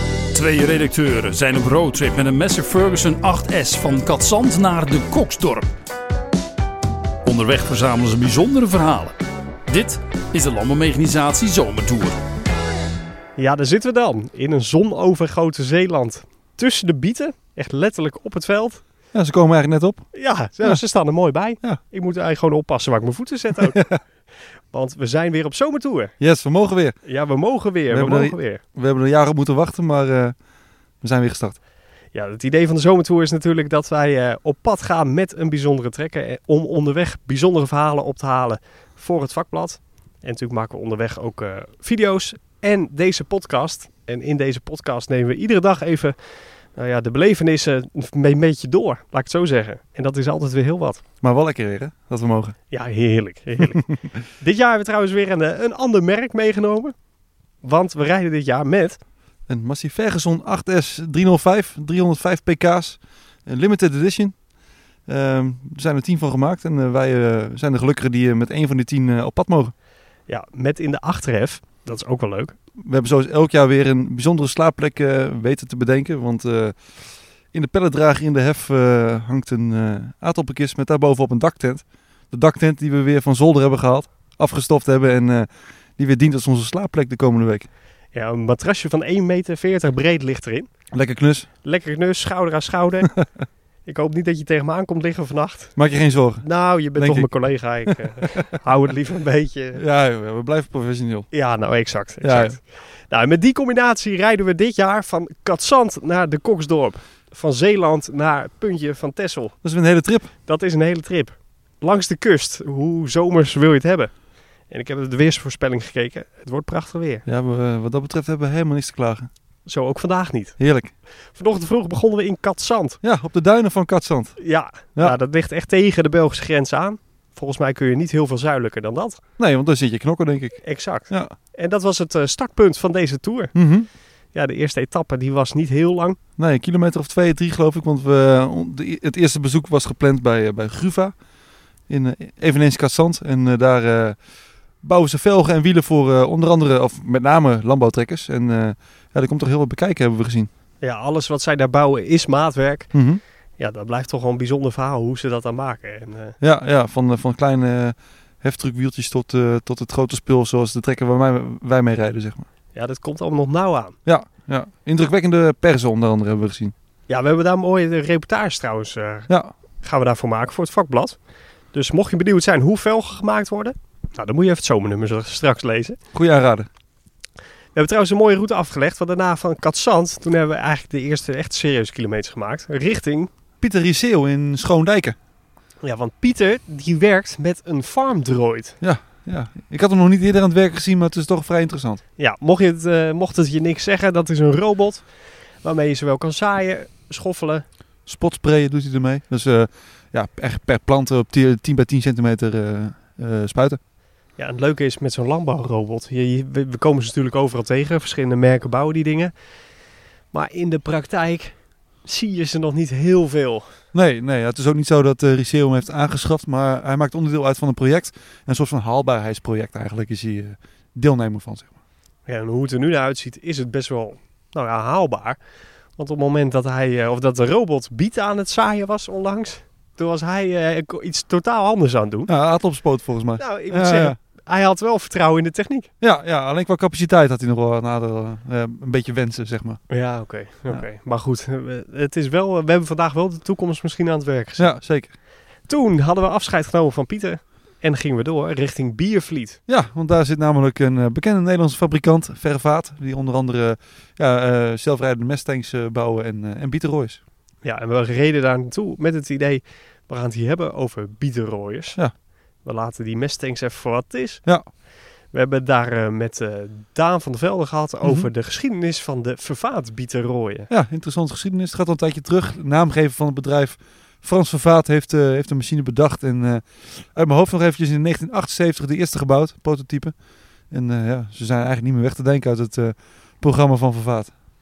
Twee redacteuren zijn op roadtrip met een Messer Ferguson 8S van Katzand naar de Koksdorp. Onderweg verzamelen ze bijzondere verhalen. Dit is de Landbouwmechanisatie Zomertour. Ja, daar zitten we dan. In een zonovergoten Zeeland. Tussen de bieten, echt letterlijk op het veld. Ja, ze komen eigenlijk net op. Ja, ze, Ja. ze staan er mooi bij. Ja. Ik moet eigenlijk gewoon oppassen waar ik mijn voeten zet ook. Want we zijn weer op zomertour. Yes, we mogen weer. Ja, we mogen weer. We We, hebben er- mogen weer. We hebben er jaren op moeten wachten, maar eh, we zijn weer gestart. Ja, het idee van de zomertour is natuurlijk dat wij eh, op pad gaan met een bijzondere trekker. eh, Om onderweg bijzondere verhalen op te halen voor het vakblad. En natuurlijk maken we onderweg ook eh, video's en deze podcast. En in deze podcast nemen we iedere dag even nou ja, de belevenissen een beetje door, laat ik het zo zeggen. En dat is altijd weer heel wat. Maar wel lekker weer, hè? Dat we mogen. Ja, heerlijk. heerlijk. dit jaar hebben we trouwens weer een, eh, een ander merk meegenomen. Want we rijden dit jaar met. Een Massey Ferguson 8S 305, 305 pk's. Een limited edition. Ehm, er zijn er tien van gemaakt en eh, wij eh, zijn de gelukkigen die eh, met één van de tien eh, op pad mogen. Ja, met in de achterhef. Dat is ook wel leuk. We hebben zoals elk jaar weer een bijzondere slaapplek eh, weten te bedenken. Want eh, in de pelletdrager in de hef eh, hangt een eh aardappelkist met daarbovenop een daktent. De daktent die we weer van zolder hebben gehaald, afgestoft hebben en eh, die weer dient als onze slaapplek de komende week. Ja, een matrasje van 1,40 meter breed ligt erin. Lekker knus, Lekker knus, schouder aan schouder. ik hoop niet dat je tegen me aan komt liggen vannacht. maak je geen zorgen. Nou, je bent Denk toch mijn collega. Ik eh, hou het liever een beetje. Ja, joh, we blijven professioneel. Ja, nou exact. Ja, exact. Nou, en met die combinatie rijden we dit jaar van Katzand naar de Koksdorp. Van Zeeland naar het puntje van Tessel. Dat is weer een hele trip. Dat is een hele trip. Langs de kust. Hoe zomers wil je het hebben? En ik heb de weersvoorspelling gekeken. Het wordt prachtig weer. Ja, we, eh, wat dat betreft hebben we helemaal niks te klagen. Zo ook vandaag niet. Heerlijk. Vanochtend vroeg begonnen we in Katzand. Ja, op de duinen van Katzand. Ja, Ja. Nou, dat ligt echt tegen de Belgische grens aan. Volgens mij kun je niet heel veel zuidelijker dan dat. Nee, want daar zit je knokken, denk ik. Exact. Ja. En dat was het eh, startpunt van deze tour. Mhm. Ja, de eerste etappe die was niet heel lang. Nee, een kilometer of twee, drie geloof ik. Want we, on- de e- het eerste bezoek was gepland bij, eh, bij Gruva. In, eh, eveneens Katzand. En eh, daar eh, bouwen ze velgen en wielen voor eh, onder andere, of met name landbouwtrekkers. En eh, ja, er komt toch heel wat bekijken, hebben we gezien. Ja, alles wat zij daar bouwen is maatwerk. Mhm. Ja, dat blijft toch wel een bijzonder verhaal hoe ze dat dan maken. En, eh, Ja, ja van, eh, van kleine eh, heftruckwieltjes tot, eh, tot het grote spul zoals de trekker waar wij, wij mee rijden, zeg maar. ja, dat komt allemaal nog nauw aan. Ja, ja. indrukwekkende persen onder andere hebben we gezien. Ja, we hebben daar mooie eh, reportages trouwens. eh, Ja, gaan we daarvoor maken voor het vakblad. Dus mocht je benieuwd zijn hoe velgen gemaakt worden... Nou, dan moet je even het zomernummer straks lezen. goede aanrader. We hebben trouwens een mooie route afgelegd. Want daarna van Katzand, toen hebben we eigenlijk de eerste echt serieuze kilometers gemaakt. Richting, Pieter Rieseel in Schoondijken. ja, want Pieter die werkt met een farmdroid. Ja, ik had hem nog niet eerder aan het werk gezien, maar het is toch vrij interessant. Ja, mocht, je het, eh, mocht het je niks zeggen, dat is een robot waarmee je zowel kan zaaien, schoffelen. Spotsprayen doet hij ermee. Dus eh, ja, echt per plant op 10 bij 10 centimeter eh, eh, spuiten. Ja, en het leuke is met zo'n landbouwrobot. Je, je- we we komen ze natuurlijk overal tegen. Verschillende merken bouwen die dingen. Maar in de praktijk zie je ze nog niet heel veel. Nee, nee ja, het is ook niet zo dat eh Riceo hem heeft aangeschaft, maar hij maakt onderdeel uit van een project. En een soort van haalbaarheidsproject eigenlijk is hij eh, deelnemer van. Zeg maar. Ja, en hoe het er nu naar uitziet, is het best wel nou ja, haalbaar. Want op het moment dat hij, eh, of dat de robot biet aan het zaaien was onlangs, toen was hij eh, ko- iets totaal anders aan het doen. Ja, aardappelspoot volgens mij. Nou, ik Ja, moet zeggen, hij had wel vertrouwen in de techniek. Ja, ja, alleen qua capaciteit had hij nog wel wat nadeel, eh, een beetje wensen, zeg maar. Ja, oké. oké. Ja. Maar goed, eh, we- het is wel, we hebben vandaag wel de toekomst misschien aan het werk gezet. Ja, zeker. Toen hadden we afscheid genomen van Pieter en gingen we door richting Biervliet. Ja, want daar zit namelijk een eh, bekende Nederlandse fabrikant, Vervaat, die onder andere ja, eh, zelfrijdende Mustangs eh, bouwen en, eh en Bietenroois. Ja, en we reden daar naartoe met het idee, we gaan het hier hebben over bietenrooiers. Ja. We laten die Mustangs even voor wat het is. Ja. We hebben het daar eh, met eh, Daan van der Velde gehad over Mhm. de geschiedenis van de vervaat bietenrooien. Ja, interessante geschiedenis. Het gaat al een tijdje terug. De naamgever van het bedrijf Frans Vervaat heeft, eh, heeft een machine bedacht. En eh, uit mijn hoofd nog eventjes in 1978 de eerste gebouwd, prototype. En eh, ja, ze zijn eigenlijk niet meer weg te denken uit het eh, programma van Vervaat.